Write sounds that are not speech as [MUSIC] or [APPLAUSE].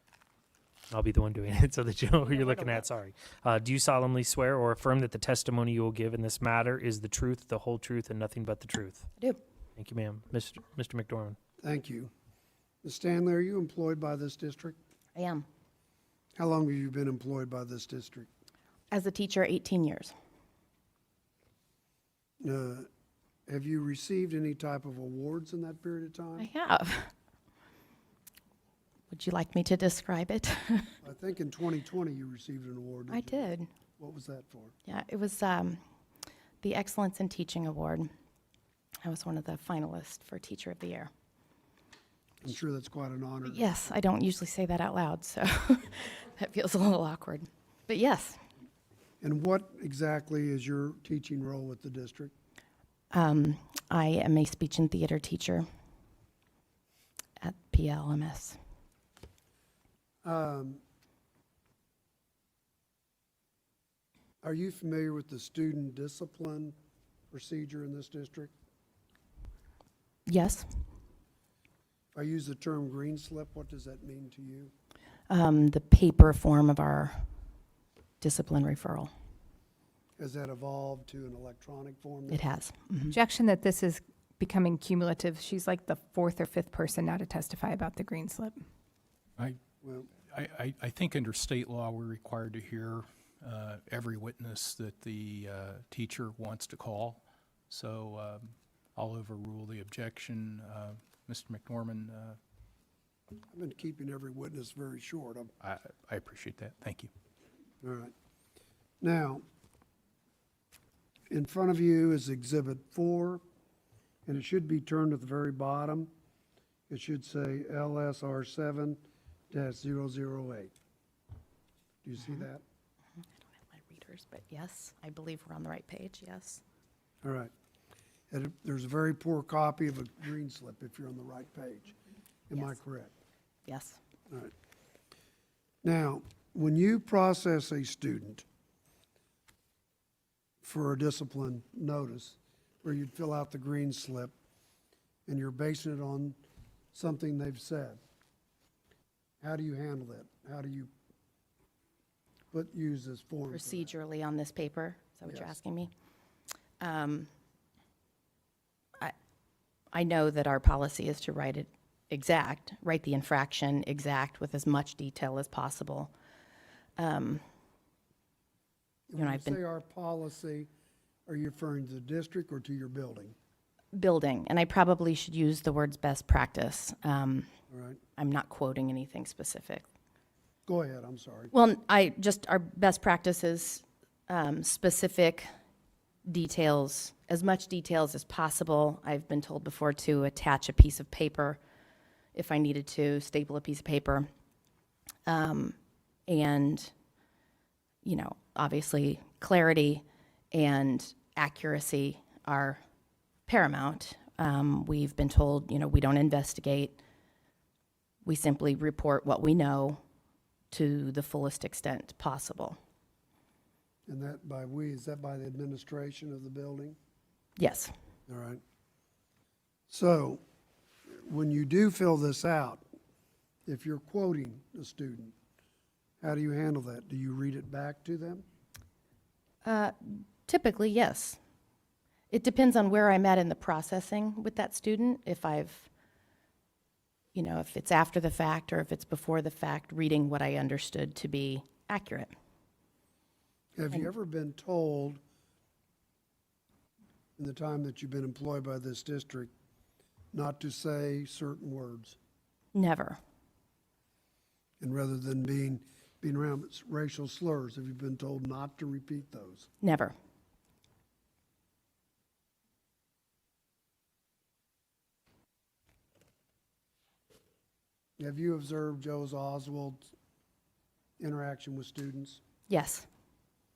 I'll be the one doing it so that you know who Yeah, you're right looking away. at, sorry. Uh, do you solemnly swear or affirm that the testimony you will give in this matter is the truth, the whole truth, and nothing but the truth? I do. Thank you, ma'am. Mr. Mr. McDormand? Thank you. Ms. Stanley, are you employed by this district? I am. How long have you been employed by this district? As a teacher, 18 years. Uh, Have you received any type of awards in that period of time? I have. Would you like me to describe it? I think in 2020 you received an award. I you? did. What was that for? Yeah, it was um, the Excellence in Teaching Award. I was one of the finalists for Teacher of the Year. I'm sure that's quite an honor. Yes, I don't usually say that out loud, so [LAUGHS] that feels a little awkward. But yes, And what exactly is your teaching role with the district? um, I am a speech and theater teacher at PLMS. Um, Are you familiar with the student discipline procedure in this district? Yes, I use the term green slip. What does that mean to you? um, the paper form of our discipline referral. Has that evolved to an electronic form? It has. Mhm. Objection that this is becoming cumulative. She's like the fourth or fifth person now to testify about the green slip. Well, I, I, I think under state law, we're required to hear uh, every witness that the uh, teacher wants to call. So um, I'll overrule the objection. Uh, Mr. McNorman, uh, I've been keeping every witness very short. I'm, I, I appreciate that. Thank you. all right. Now, in front of you is Exhibit Four, and it should be turned at the very bottom. It should say LSR seven 8 Do you see Mm-hmm. that? My readers, but yes, I believe we're on the right page, yes. All right. And it- there's a very poor copy of a green slip if you're on the right page. Am I Yes. correct? Yes. All right. Now, when you process a student for a discipline notice, where you'd fill out the green slip, and you're basing it on something they've said, how do you handle that? How do you put, use this form? for that? Procedurally on this paper, is that what you're Yes. asking me? Um, I I know that our policy is to write it exact, write the infraction exact with as much detail as possible. Um, you know, And When you I've been- say our policy, are you referring to the district or to your building? Building, and I probably should use the words best practice. Um, All right, I'm not quoting anything specific. go ahead, I'm sorry. Well, n- I, just our best practices, um, specific details, as much details as possible. I've been told before to attach a piece of paper if I needed to, staple a piece of paper. Um, and, you know, obviously clarity and accuracy are paramount. Um, we've been told, you know, we don't investigate. We simply report what we know to the fullest extent possible. And that by we, is that by the administration of the building? Yes. All right. So when you do fill this out, if you're quoting a student, how do you handle that? Do you read it back to them? Uh, Typically, yes. It depends on where I'm at in the processing with that student. If I've, you know, if it's after the fact or if it's before the fact, reading what I understood to be accurate. Have you ever been told in the time that you've been employed by this district not to say certain words? Never. And rather than being, being around racial slurs, have you been told not to repeat those? Never. Have you observed Joe's Oswald's interaction with students? Yes.